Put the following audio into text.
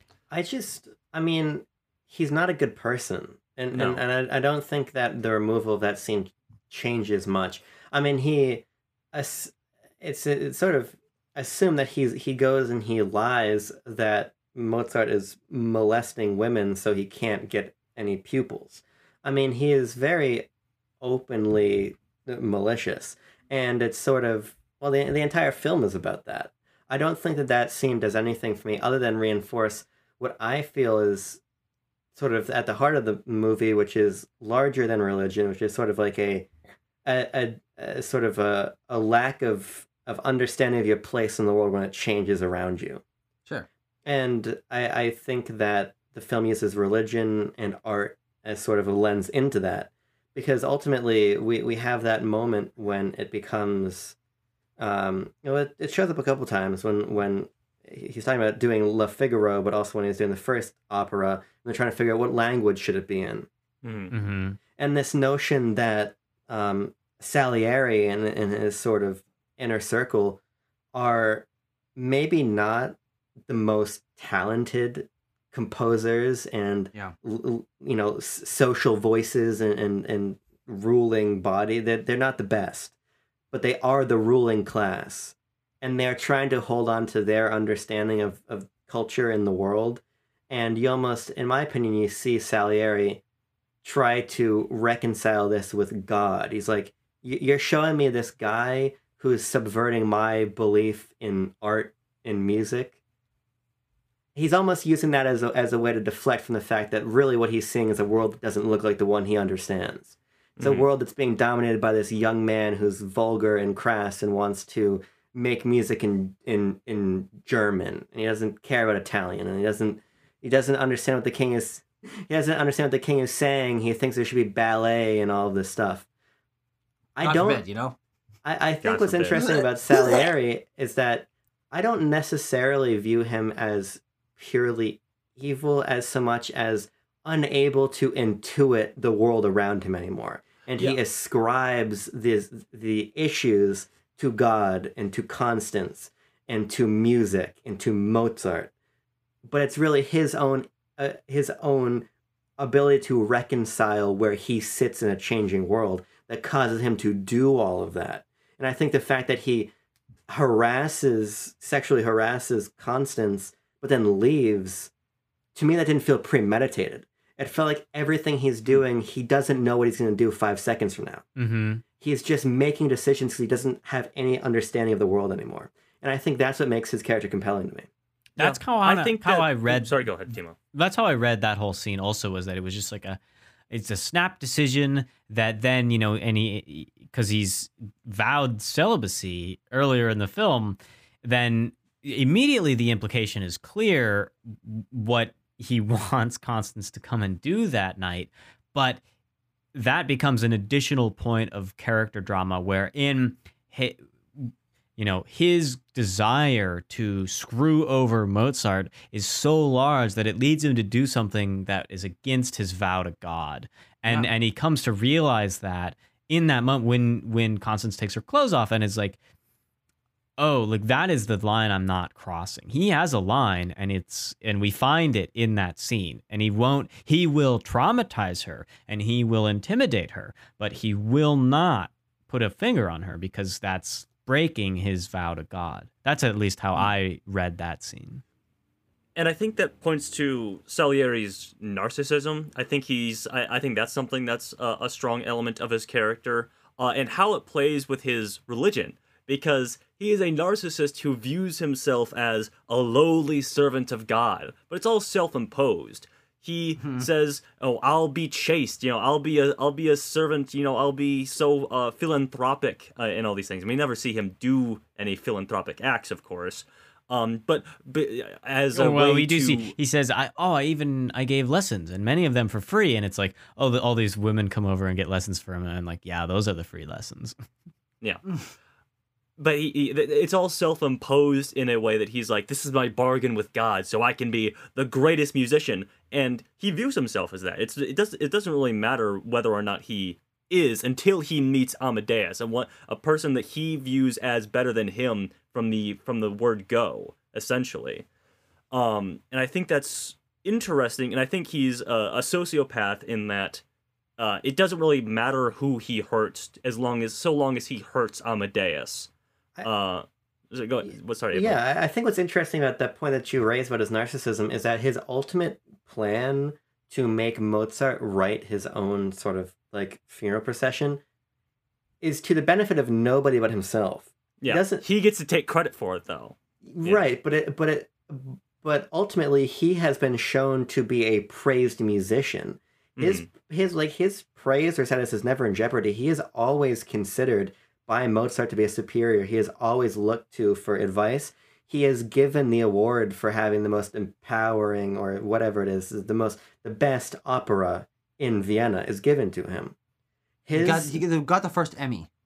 I just, I mean, he's not a good person, and No. and, and I, I don't think that the removal of that scene changes much. I mean, he, it's it's sort of assume that he's he goes and he lies that Mozart is molesting women so he can't get any pupils. I mean, he is very openly malicious, and it's sort of well, the the entire film is about that. I don't think that that scene does anything for me other than reinforce what I feel is sort of at the heart of the movie, which is larger than religion, which is sort of like a a, a, a sort of a, a lack of of understanding of your place in the world when it changes around you. Sure. And I, I think that the film uses religion and art as sort of a lens into that. Because ultimately we, we have that moment when it becomes um, you know, it, it shows up a couple times when when he's talking about doing La Figaro, but also when he's doing the first opera, and they're trying to figure out what language should it be in. Mhm. Mm-hmm. And this notion that um, Salieri and, and his sort of inner circle are maybe not the most talented composers and Yeah. l- l- you know social voices and, and, and ruling body they're, they're not the best but they are the ruling class and they're trying to hold on to their understanding of, of culture in the world and you almost in my opinion you see salieri try to reconcile this with god he's like you're showing me this guy who's subverting my belief in art and music he's almost using that as a, as a way to deflect from the fact that really what he's seeing is a world that doesn't look like the one he understands. It's Mhm. a world that's being dominated by this young man who's vulgar and crass and wants to make music in in in German and he doesn't care about Italian and he doesn't he doesn't understand what the king is he doesn't understand what the king is saying. He thinks there should be ballet and all of this stuff. I God don't forbid, you know. I, I think God what's forbid. interesting about Salieri is that I don't necessarily view him as purely evil as so much as unable to intuit the world around him anymore. And he ascribes this, the issues to God and to Constance and to music and to Mozart. But it's really his own uh, his own ability to reconcile where he sits in a changing world that causes him to do all of that. And I think the fact that he harasses, sexually harasses Constance, but then leaves, to me, that didn't feel premeditated. It felt like everything he's doing, he doesn't know what he's going to do five seconds from now. Mm-hmm. He's just making decisions because he doesn't have any understanding of the world anymore. And I think that's what makes his character compelling to me. That's Yeah, how I, think how that- I read. Sorry, go ahead, Timo. That's how I read that whole scene. Also, was that it was just like a, it's a snap decision that then you know, and he because he's vowed celibacy earlier in the film, then immediately the implication is clear what he wants Constance to come and do that night, but that becomes an additional point of character drama wherein he, you know his desire to screw over Mozart is so large that it leads him to do something that is against his vow to God and Yeah. and he comes to realize that in that moment when when Constance takes her clothes off and is like oh like that is the line i'm not crossing he has a line and it's and we find it in that scene and he won't he will traumatize her and he will intimidate her but he will not put a finger on her because that's breaking his vow to god that's at least how i read that scene and I think that points to Salieri's narcissism. I think he's. I, I think that's something that's a, a strong element of his character, uh, and how it plays with his religion. Because he is a narcissist who views himself as a lowly servant of God, but it's all self-imposed. He says, "Oh, I'll be chaste. You know, I'll be a, I'll be a servant. You know, I'll be so uh, philanthropic uh, and all these things." We never see him do any philanthropic acts, of course. Um, but, but as a Oh, well, we do to, see. He says, "I oh, I even I gave lessons, and many of them for free." And it's like, oh, the, all these women come over and get lessons from him, and I'm like, yeah, those are the free lessons. Yeah. but he, he, it's all self-imposed in a way that he's like, this is my bargain with God, so I can be the greatest musician, and he views himself as that. It's it does it doesn't really matter whether or not he is until he meets Amadeus and what a person that he views as better than him from the from the word go essentially. Um, and I think that's interesting, and I think he's a, a sociopath in that uh, it doesn't really matter who he hurts as long as so long as he hurts Amadeus. I- Uh, go? What? Sorry. Yeah, I- I think what's interesting about that point that you raised about his narcissism is that his ultimate plan to make Mozart write his own sort of like funeral procession is to the benefit of nobody but himself. yeah. doesn't- He gets to take credit for it though. Yeah. Right, but it but it but ultimately he has been shown to be a praised musician. His his like his praise or status is never in jeopardy. He is always considered by Mozart to be a superior. He is always looked to for advice. He is given the award for having the most empowering or whatever it is, the most the best opera in Vienna is given to him. He got, he got the first Emmy.